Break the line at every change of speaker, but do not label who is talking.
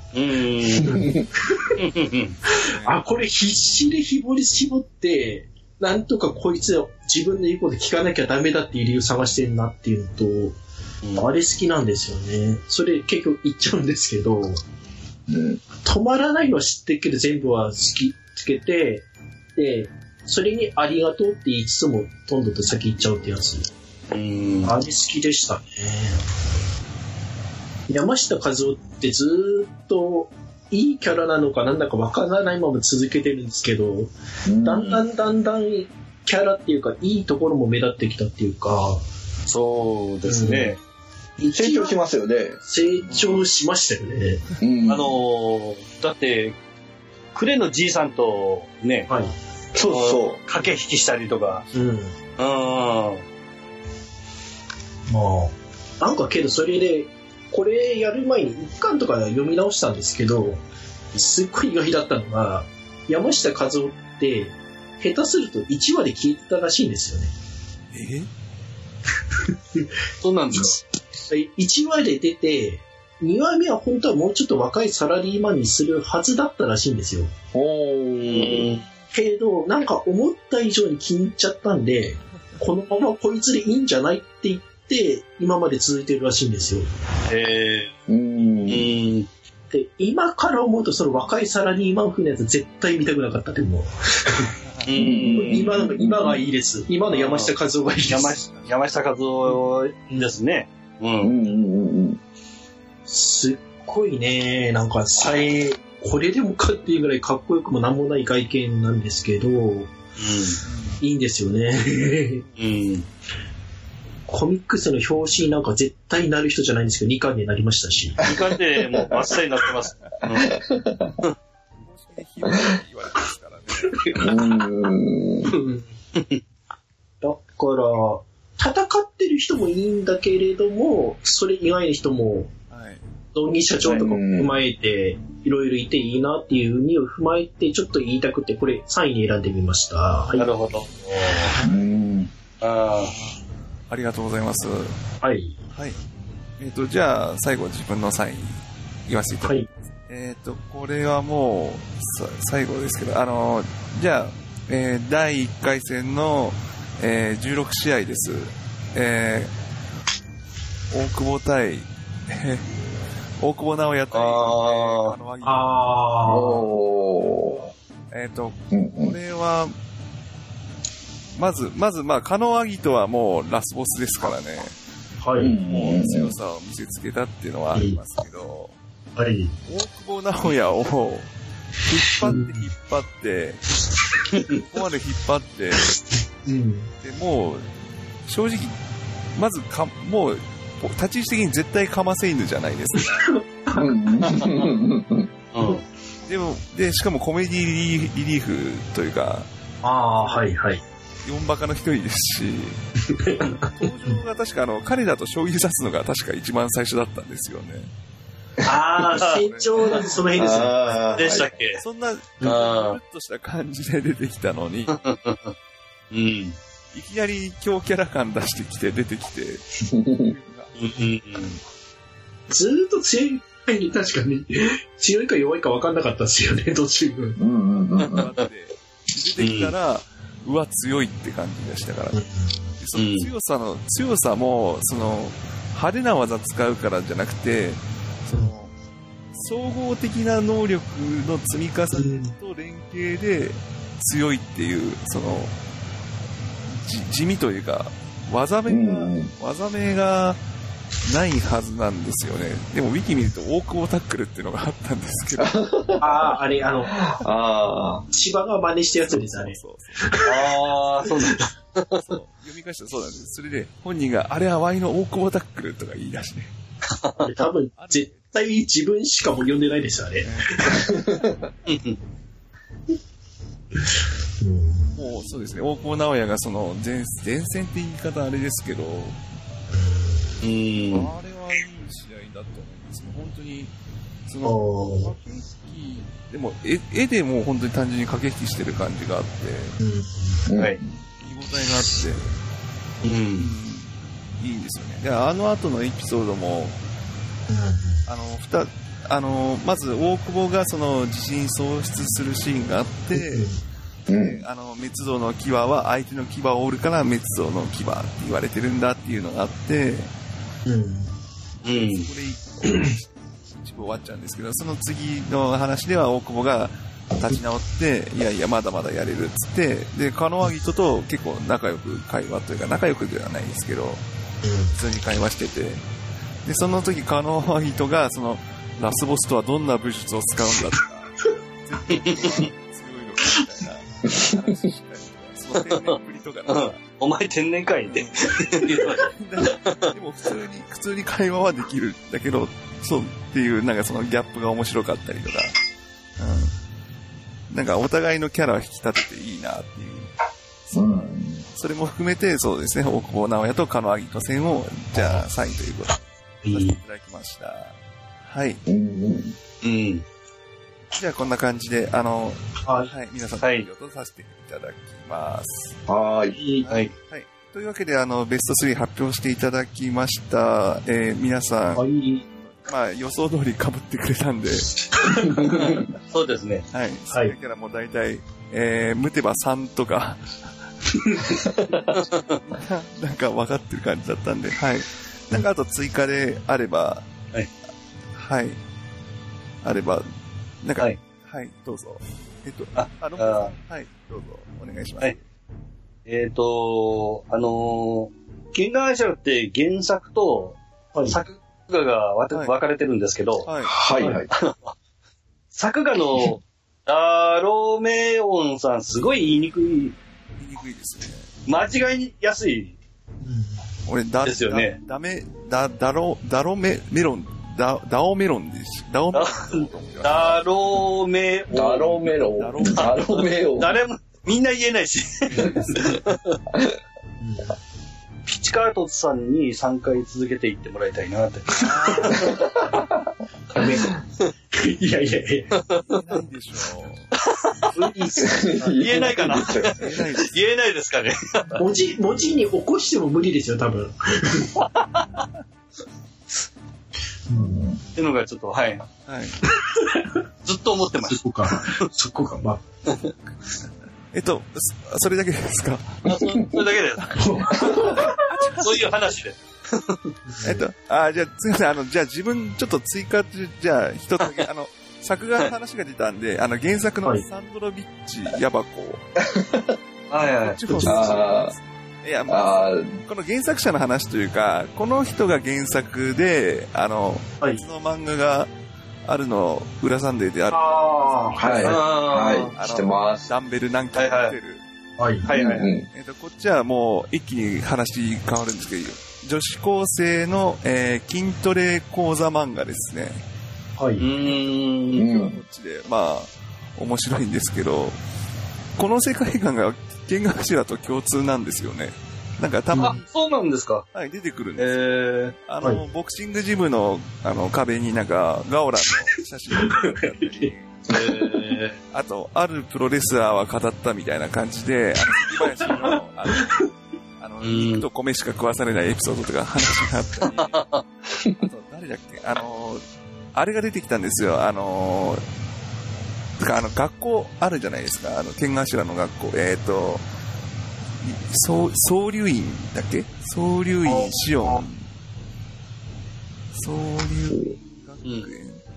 うん。
あ、これ必死でひぼり絞って、なんとかこいつを自分の言うこと聞かなきゃダメだっていう理由探してるなっていうのと、あれ好きなんですよね。それ結局言っちゃうんですけど、
うん。
止まらないのは知ってるけど全部は好きつけて、で、それにありがとうって言いつつも、どんどんと先行っちゃうってやつ。
うん。
あれ好きでしたね。山下和夫ってずーっといいキャラなのかなんだかわからないまま続けてるんですけど、
うん
だんだんだんだんキャラっていうか、いいところも目立ってきたっていうか、
そうですね。
成長しますよね。
成長しましたよね。
うん。
あのー、だって、クレのじいさんとね、
はい。
そうそ
駆け引きしたりとか。
うん。
うん。
まあ。なんかけど、それで、これやる前に一巻とか読み直したんですけど、すっごい意外だったのが、山下和夫って、下手すると1話で消えてたらしいんですよね。
え
そうなんです
1話で出て、2話目は本当はもうちょっと若いサラリーマンにするはずだったらしいんですよ。
う。お
よ。
ー。
けど、なんか思った以上に気に入っちゃったんで、このままこいつでいいんじゃないって言って、今まで続いてるらしいんですよ。
え
うん。
ー、うん。
で、今から思うとその若いサラリーマン風のやつ絶対見たくなかったでもう。
うん
今の今がいいです。今の山下和夫がいいです。
山下山下和夫ですね。う。
うんんうんうん
すっごいね、なんかさえ、これでもかっていうぐらいかっこよくもなんもない外見なんですけど、いいんです よね。
うん。
コミックスの表紙になんか絶対なる人じゃないんですけど、2巻になりましたし。
時間でもう真っさりになってます。うん
ひどいって言われてますからね。
うん
だから、戦ってる人もいいんだけれども、それ以外の人も、
はい。
道義社長とかも踏まえて、いろいろいていいなっていう意味を踏まえて、ちょっと言いたくて、これ3位に選んでみました。はい
なるほど。
うん
あ
ありがとうございます。
はい。
はい。えっ、と、じゃあ、最後自分のサイン言わせていただきます
はい。
えっ、と、これはもう、さ最後ですけど、あの、じゃあ、えー第1回戦の、えー16試合です。えー大久保対、 えー大久保直也対、
あー
あの、和木
ああ。
お
えっ、と、
ーうんう
こ
ん
れは、まず、まず、まあ、カノアギトはもうラスボスですからね。
は
う
い。
んうん
強さを見せつけたっていうのはありますけど、
はい。
大久保直也を引っ張って引っ張って、ここまで引っ張って、
うん。
でもう、正直、まずか、もう、立ち位置的に絶対かませ犬じゃないですか。
うんうん
あ。うん。
でも、で、しかもコメディリリリーフというか、
ああ、はいはい。
4バカの一人ですし、登場が確かあの、彼だと将棋指すのが確か一番最初だったんですよね。
ああ、成長なんてその辺ですね。
あー
でしたっけ
そんな、ふ
あ
っとした感じで出てきたのに、
うん。
いきなり強キャラ感出してきて、出てきて。
うん。
ずーっと強い。確かに。強いか弱いか分かんなかったですよね、 途中。
うんうんうん
待って出てきたら、うわ、強いって感じでしたから。でその強さの、強さも、その、派手な技使うからじゃなくて、その、総合的な能力の積み重ねと連携で強いっていう、その、じ地味というか、技
う
面が、
ん
技名がないはずなんですよね。でも、ウィキ見ると、大久保タックルっていうのがあったんですけど。
ああー、あれ、あの、
あ
千葉が真似したやつです、あれ。
そうそう
ああ、そうなんだ。
そうそう読み返したらそうなんです。それで、本人が、あれはワイの大久保タックルとか言い出して。
多分、絶対自分しかも読んでないですよ、あれ。
もう、そうですね、大久保直也が、その、前、前線って言い方あれですけど、
うん。
あれはいい試合だと思いますね。本当に、そ
あ
の、
ー
駆け引き、でも、絵、絵でもう本当に単純に駆け引きしてる感じがあって、
うん
ー
はい。
見応えがあって、
うん。
いいんですよね。で、あの後のエピソードも、あの、ふた、あの、まず大久保がその自信喪失するシーンがあって、
うん
あの、滅動の牙は相手の牙を折るから滅動の牙って言われてるんだっていうのがあって、
うん
うん。
これ一部終わっちゃうんですけど、その次の話では大久保が立ち直って、いやいや、まだまだやれるっつって、で、カノアギトと結構仲良く会話というか、仲良くではないですけど、普通に会話してて、で、その時、カノアギトが、その、ラスボスとはどんな武術を使うんだとか、絶対強いのかみたいな話したりとか、その天然ぶりとかなんか
お前天然かいって。
でも普通に、普通に会話はできるんだけど、そうっていう、なんかそのギャップが面白かったりとか、うん。なんかお互いのキャラを引き立てていいなっていう。それも含めて、そうですね、大久保直也と狩野明子戦を、じゃあ、3位ということでさせていただきました。はい。
うん
うん。
じゃあ、こんな感じで、あの、
は
はい、皆さん、
はい
発表とさせていただきます。
はーい
い。
はい。
はい。というわけで、あの、ベスト3発表していただきました。えー皆さん、
はい。
まあ予想通り被ってくれたんで、
そうですね。
はい。それからもう大体、えー、ムテバ3とか、なんか分かってる感じだったんで、はい。なんかあと追加であれば、
はい。
はい。あれば、なんか、は
はいい。
どうぞ。えっと、
あ
あ、ロンボさん。はい。どうぞ、お願いします。
はいえっ、と、あのー、キンガーアイシャルって原作と
はい。
作画がわた
はい
分かれてるんですけど、
はい。
はいはい。
作画のダロメオンさんすごい言いにくい、
言いにくいですね。
間違いやすい。
俺、だ、
ですよね
だ、だめ、だ、だろ、だろメ、メロン、だ、だおメロンです。だおメロンだと思ってまし
ダロメオン。
ダロメロ
ダロ
ン。ダロメロン。
誰も、みんな言えないし。ピチカートさんに3回続けていってもらいたいなって。
いやいやいや。
た。言えないでしょう。
言えないか な
言えないです。
言えないですかね。
文字、文字に起こしても無理ですよ、多分。
っていうのがちょっと、はい。
はい。
ずっと思ってまし
そこか。そこか。ま
えっと、そそれだけですか
た。そそれだけ です。そういう話です。
えっと、あ、じゃあ、すいません、あの、じゃあ自分、ちょっと追加、じゃあ、一つだけ、あの、作画の話が出たんで、あの、原作の
はい
サンドロビッチ、ヤバコ、
はいは
こっ
い。
ちも
あ
いや、まあ、
あ
この原作者の話というか、この人が原作で、あの、
あ、はい
別。の漫画があるのを、裏サンデーである、
あ
あ、はい。
は
はい。してます。
ダンベル何回も出てる。
あ。はい。
い。はいはい。
うん
えっと、こっちはもう、一気に話変わるんですけど、女子高生の、えー筋トレ講座漫画ですね。
は
う
い。
ーん。
う
こ
ん。
っちで、まあ、面白いんですけど、この世界観が剣学士だと共通なんですよね。なんかたま
あ
に、、
そうなんですか。
はい、出てくるん
え
です。
ー、
あの、
は
ボクシングジムの、あの、壁になんか、ガオラの写真が貼ってあったり、
え
あと、あるプロレスラーは語ったみたいな感じで、あの、杉林の、あの、あの、
うん
肉と米しか食わされないエピソードとか話があったり、あと、誰だっけ、あの、あれが出てきたんですよ、あの、てか、あの、学校あるじゃないですか、あの、天頭の学校、えっ、ー、と、いそう総流院だっけ総流院シオン。総流院学園。